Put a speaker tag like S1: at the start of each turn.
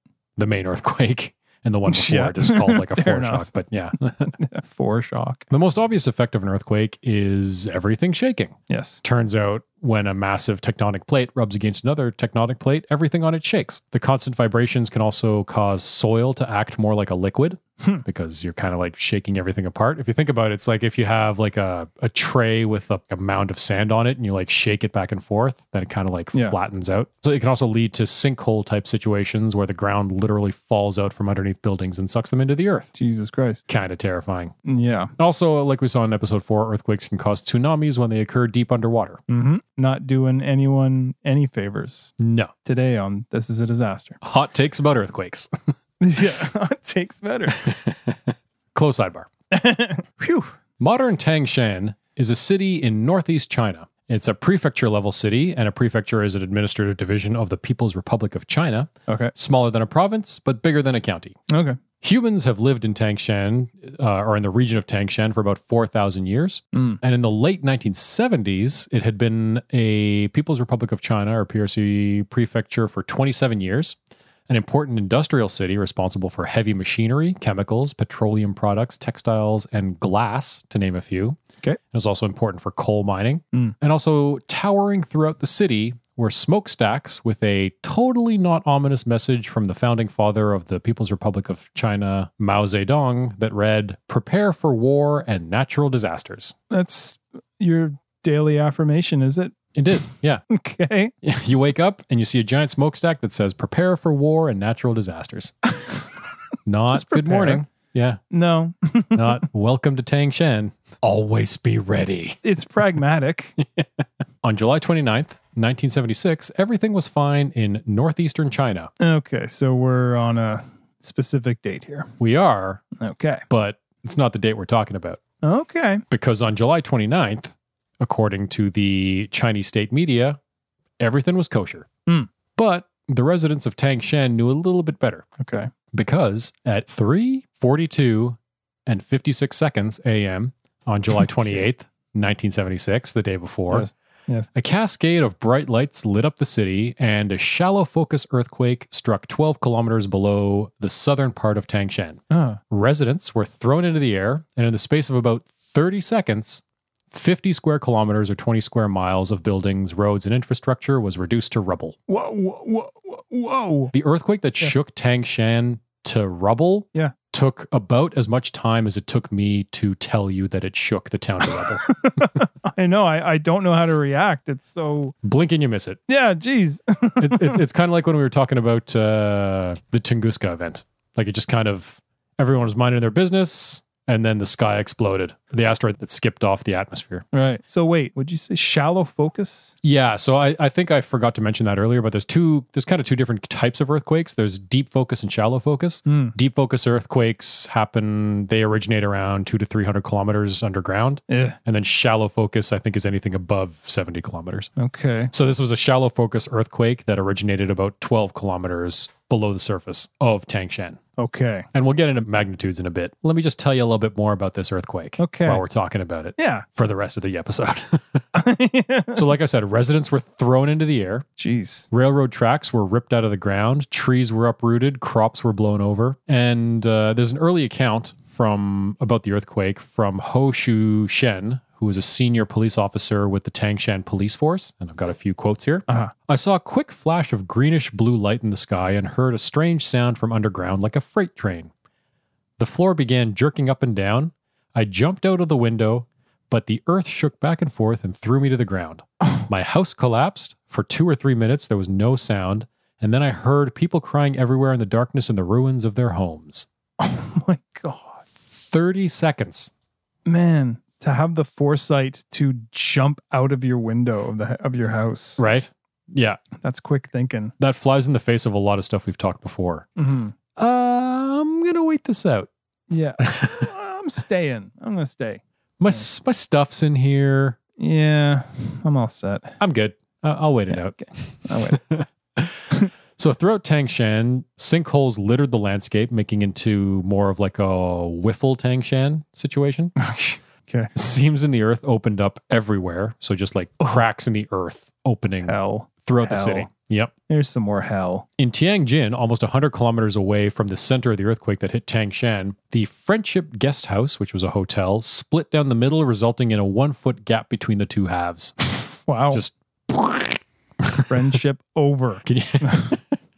S1: the main earthquake. And the one before
S2: Yeah.
S1: it is called like a
S2: Fair
S1: foreshock.
S2: enough.
S1: But yeah.
S2: Foreshock.
S1: the most obvious effect of an earthquake is everything shaking.
S2: Yes.
S1: Turns out when a massive tectonic plate rubs against another tectonic plate, everything on it shakes. The constant vibrations can also cause soil to act more like a liquid
S2: Hmm.
S1: because you're kind of like shaking everything apart. If you think about it, it's like if you have like a, a tray with a, a mound of sand on it and you like shake it back and forth, then it kind of like
S2: Yeah.
S1: flattens out. So it can also lead to sinkhole type situations where the ground literally falls out from underneath buildings and sucks them into the earth.
S2: Jesus Christ.
S1: Kind of terrifying.
S2: Yeah.
S1: Also, like we saw in episode four, earthquakes can cause tsunamis when they occur deep underwater.
S2: hmm Not doing anyone any favors
S1: No.
S2: today on This Is a Disaster.
S1: hot takes about earthquakes.
S2: yeah. It takes better.
S1: Close sidebar.
S2: Phew.
S1: Modern Tangshan is a city in northeast China. It's a prefecture level city, and a prefecture is an administrative division of the People's Republic of China,
S2: Okay.
S1: smaller than a province, but bigger than a county.
S2: Okay.
S1: Humans have lived in Tangshan, uh, or in the region of Tangshan, for about 4,000 years.
S2: Mm.
S1: And in the late 1970s, it had been a People's Republic of China, or PRC, prefecture for 27 years. an important industrial city responsible for heavy machinery, chemicals, petroleum products, textiles, and glass, to name a few.
S2: Okay.
S1: It was also important for coal mining
S2: Mm.
S1: and also towering throughout the city were smokestacks with a totally not ominous message from the founding father of the People's Republic of China, Mao Zedong, that read, Prepare for war and natural disasters.
S2: That's your daily affirmation, is it?
S1: It is, yeah.
S2: Okay.
S1: You wake up and you see a giant smokestack that says, Prepare for war and natural disasters. Not
S2: Just
S1: good
S2: prepare.
S1: morning. Yeah.
S2: No,
S1: Not welcome to Tangshan. Always be ready.
S2: it's pragmatic.
S1: On July 29th, 1976, everything was fine in northeastern China.
S2: okay, so we're on a specific date here.
S1: We are,
S2: Okay.
S1: but it's not the date we're talking about
S2: Okay.
S1: because on July 29th, according to the Chinese state media, everything was kosher.
S2: Hmm.
S1: But the residents of Tangshan knew a little bit better
S2: Okay.
S1: because at 3:42 and 56 seconds a.m. on July 28th, 1976, the day before,
S2: Yes. Yes.
S1: a cascade of bright lights lit up the city and a shallow focus earthquake struck 12 kilometers below the southern part of Tangshan
S2: Oh,
S1: residents were thrown into the air, and in the space of about 30 seconds, 50 square kilometers or 20 square miles of buildings, roads, and infrastructure was reduced to rubble.
S2: whoa, whoa, whoa, whoa.
S1: The earthquake that
S2: Yeah.
S1: shook Tangshan to rubble
S2: Yeah.
S1: took about as much time as it took me to tell you that it shook the town to rubble.
S2: I know. I, I don't know how to react. It's so,
S1: Blink and you miss it.
S2: yeah, geez.
S1: it it's it's kind of like when we were talking about uh, the Tunguska event. Like it just kind of, everyone was minding their business, and then the sky exploded. The asteroid that skipped off the atmosphere.
S2: Right. So, wait, would you say shallow focus?
S1: Yeah, so I, I think I forgot to mention that earlier, but there's two there's kind of two different types of earthquakes. There's deep focus and shallow focus.
S2: Hmm.
S1: Deep focus earthquakes happen; they originate around two to three hundred kilometers underground,
S2: Yeah.
S1: and then shallow focus I think is anything above seventy kilometers.
S2: Okay.
S1: So this was a shallow focus earthquake that originated about twelve kilometers below the surface of Tangshan,
S2: Okay.
S1: and we'll get into magnitudes in a bit. Let me just tell you a little bit more about this earthquake
S2: Okay.
S1: while we're talking about it
S2: Yeah.
S1: for the rest of the episode. so, like I said, residents were thrown into the air.
S2: Jeez.
S1: Railroad tracks were ripped out of the ground, trees were uprooted, crops were blown over. And uh, there's an early account from about the earthquake from Ho Shu Shen, who was a senior police officer with the Tangshan police force. And I've got a few quotes here.
S2: Uh-huh.
S1: I saw a quick flash of greenish blue light in the sky and heard a strange sound from underground like a freight train. The floor began jerking up and down. I jumped out of the window, but the earth shook back and forth and threw me to the ground. My house collapsed. For two or three minutes, there was no sound. And then I heard people crying everywhere in the darkness in the ruins of their homes.
S2: Oh, my God.
S1: 30 seconds.
S2: Man, to have the foresight to jump out of your window of, the, of your house.
S1: Right? Yeah.
S2: That's quick thinking.
S1: That flies in the face of a lot of stuff we've talked before.
S2: hmm
S1: Uh, I'm going to wait this out.
S2: Yeah. I'm staying. I'm going to stay.
S1: My, s my stuff's in here.
S2: Yeah. I'm all set.
S1: I'm good. Uh, I'll wait it out.
S2: I'll wait.
S1: So throughout Tangshan, sinkholes littered the landscape, making into more of like a wiffle Tangshan situation.
S2: okay.
S1: Seams in the earth opened up everywhere, so just like cracks in the earth opening
S2: Hell.
S1: throughout the
S2: hell.
S1: city. Yep.
S2: There's some more hell.
S1: In Tianjin, almost 100 kilometers away from the center of the earthquake that hit Tangshan, the Friendship Guest House, which was a hotel, split down the middle, resulting in a one foot gap between the two halves.
S2: Wow.
S1: Just
S2: friendship over.
S1: Can you?